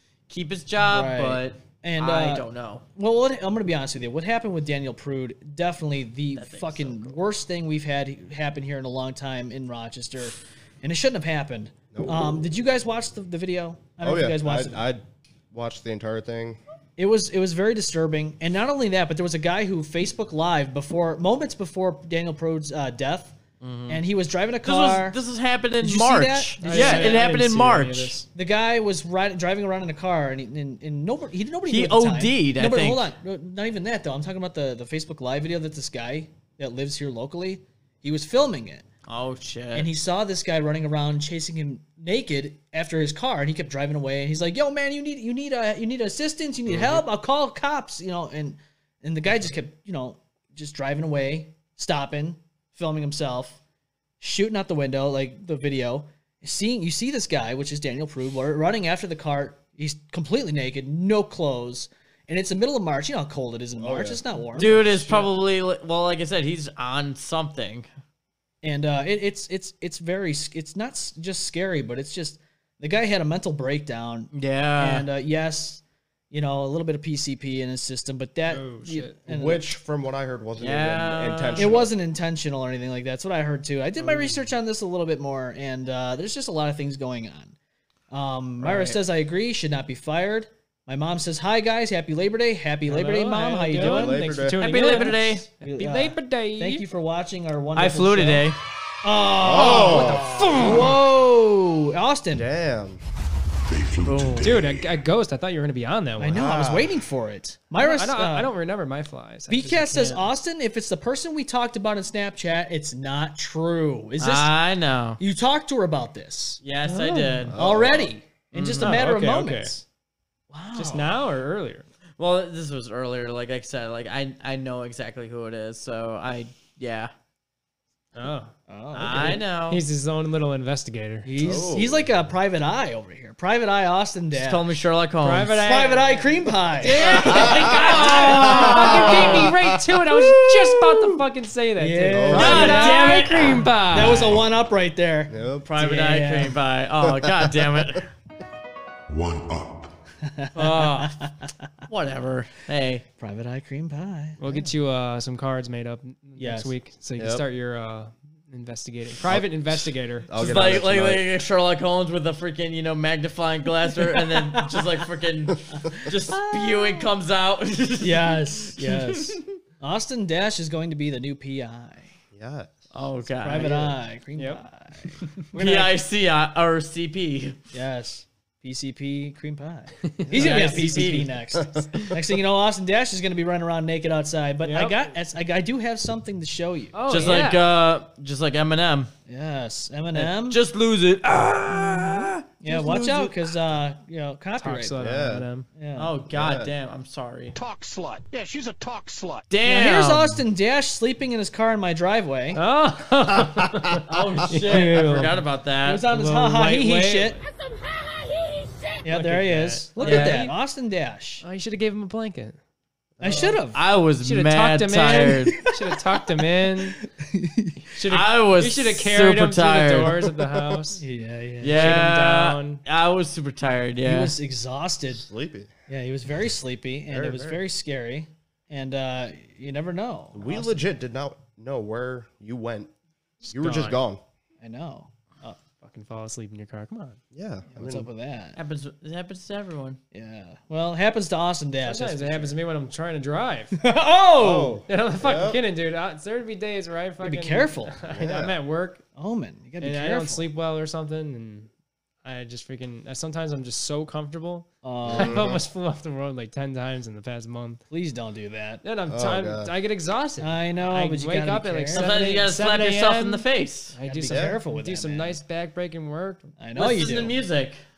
keep his job, Right. but. And I uh, don't know. Well, what, I'm going to be honest with you. What happened with Daniel Prude? Definitely the fucking worst thing we've had happen here in a long time in Rochester, and it shouldn't have happened. Um, did you guys watch the, the video? I don't know if you guys watched it. Oh, I, I watched the entire thing. It was it was very disturbing, and not only that, but there was a guy who Facebook Live before moments before Daniel Prude's uh, death, and he was driving a Mm-hmm. This was- car. this was happened in Did you see March. that? Did you Yeah, see it that? happened I didn't in see March. any of this. The guy was riding, driving around in a car, and, he- and, and nobody he did nobody. He knew at the time. OD'd, I Nobody- think. Hold on, No, not even that though. I'm talking about the the Facebook Live video that this guy that lives here locally, he was filming it. Oh shit! And he saw this guy running around chasing him naked after his car, and he kept driving away. And he's like, "Yo, man, you need you need uh, you need assistance. You need Mm-hmm. help. I'll call cops." You know, and and the guy just kept you know just driving away, stopping, filming himself, shooting out the window like the video. Seeing you see this guy, which is Daniel Prude, wa- running after the cart. He's completely naked, no clothes, and it's the middle of March. You know how cold it is in March. Oh, yeah. It's not warm. Dude is Shit. probably li- well, like I said, he's on something. and uh, it, it's it's it's very sc- it's not s- just scary, but it's just the guy had a mental breakdown. Yeah. and uh, yes, you know a little bit of PCP in his system, but that you- and- Which, from what I heard, wasn't even It intentional. wasn't intentional or anything like that. That's what I heard too. I did my research on this a little bit more, and uh, there's just a lot of things going on. Um, Myra Right. says I agree, should not be fired. My mom says, "Hi guys, happy Labor Day, happy Labor Day, Hello, mom. How you doing? Thanks for tuning Happy in. Labor Day. Happy Labor Day. Thank you for watching our wonderful. I flew show. today. Oh, Whoa, Austin. Damn. Dude, a, a ghost. I thought you were going to be on that one. I know. I was waiting for it. Myra. I don't, uh, I don't remember my flies. I just- I BCast says can't. Austin. If it's the person we talked about in Snapchat, it's not true. Is this? Ah. I know. you talked to her about this Yes, I Oh. did. already in just a Oh, matter okay, of okay. moments. Wow. Just now or earlier? Well, this was earlier. Like I said, like I I know exactly who it is. So I yeah. Oh. I know. He's his own little investigator. He's Oh. he's like a private eye over here. Private eye, Austin. Dad. Just call me Sherlock Holmes. Private eye. Private eye cream pie. Yeah. Ah! you beat me right to it. I was just about to fucking say that. Yeah. Dude. Oh, Private damn eye it. cream pie. That was a one up right there. Private Yeah. eye cream pie. Oh god damn it. One up. Oh, whatever. Hey. Private eye cream pie. We'll get you uh, some cards made up n- Yes. next week, so you Yep. can start your uh, investigating private investigator. I'll Just get on it like, like, tonight. like Sherlock Holmes with a freaking, you know, magnifying glass or, and then just like freaking just spewing comes out. Yes. Yes. Austin Dash is going to be the new PI. Yeah. Oh god. Private eye cream Yep. pie. PIC or CP. Yes. PCP cream pie. He's gonna be on PCP next. next thing you know, Austin Dash is gonna be running around naked outside. But I Yep. got, as- I, I do have something to show you. Oh, just yeah. like uh just like Eminem. Yes, Eminem. Just lose it. yeah, watch out, cause uh, you know, Talk copyright. slow down, Yeah. Eminem. Yeah. Oh god damn, I'm sorry. Talk slut. Yeah, she's a talk slut. Damn. Now, here's Austin Dash sleeping in his car in my driveway. Oh, Oh shit. I forgot about He that. was on his Well, ha ha hee hee lightweight. shit. Yeah, there at he that. is. Look Yeah. at that, Austin Dash. oh, you should have gave him a blanket. I should have. I was Should have mad tucked him tired. in. Should have tucked him in. Should I was You should have carried super him tired. through the doors of the house. Yeah, yeah. Yeah, down. I was super tired. He Yeah, was exhausted. Sleepy. Yeah, he was very sleepy, and Very, it was very, very. scary. And uh, you never know. We Austin. legit did not know where you went. you were just gone. gone. I know. Oh, Fucking fall asleep in your car. Come on. Yeah. I what's mean, up with that? happens. It happens to everyone. Yeah. Well, it happens to Austin Dash. Sometimes it happens to me when I'm trying to drive. oh! And I'm fucking Yep. kidding, dude. I, there'd be days where I fucking Be careful, I, am at work Omen. You gotta be and I careful. don't sleep well or something, and I just freaking. I, sometimes I'm just so comfortable. Oh, I've almost flew off the road like ten times in the past month. please don't do that. Then I'm, Oh, time, God. I get exhausted. I know, I but you wake gotta up be at like careful. seven. Sometimes you gotta 7 slap yourself in the a.m.. face. I do be some careful with do that, some man. nice back breaking work. I know Listen you to do. the music.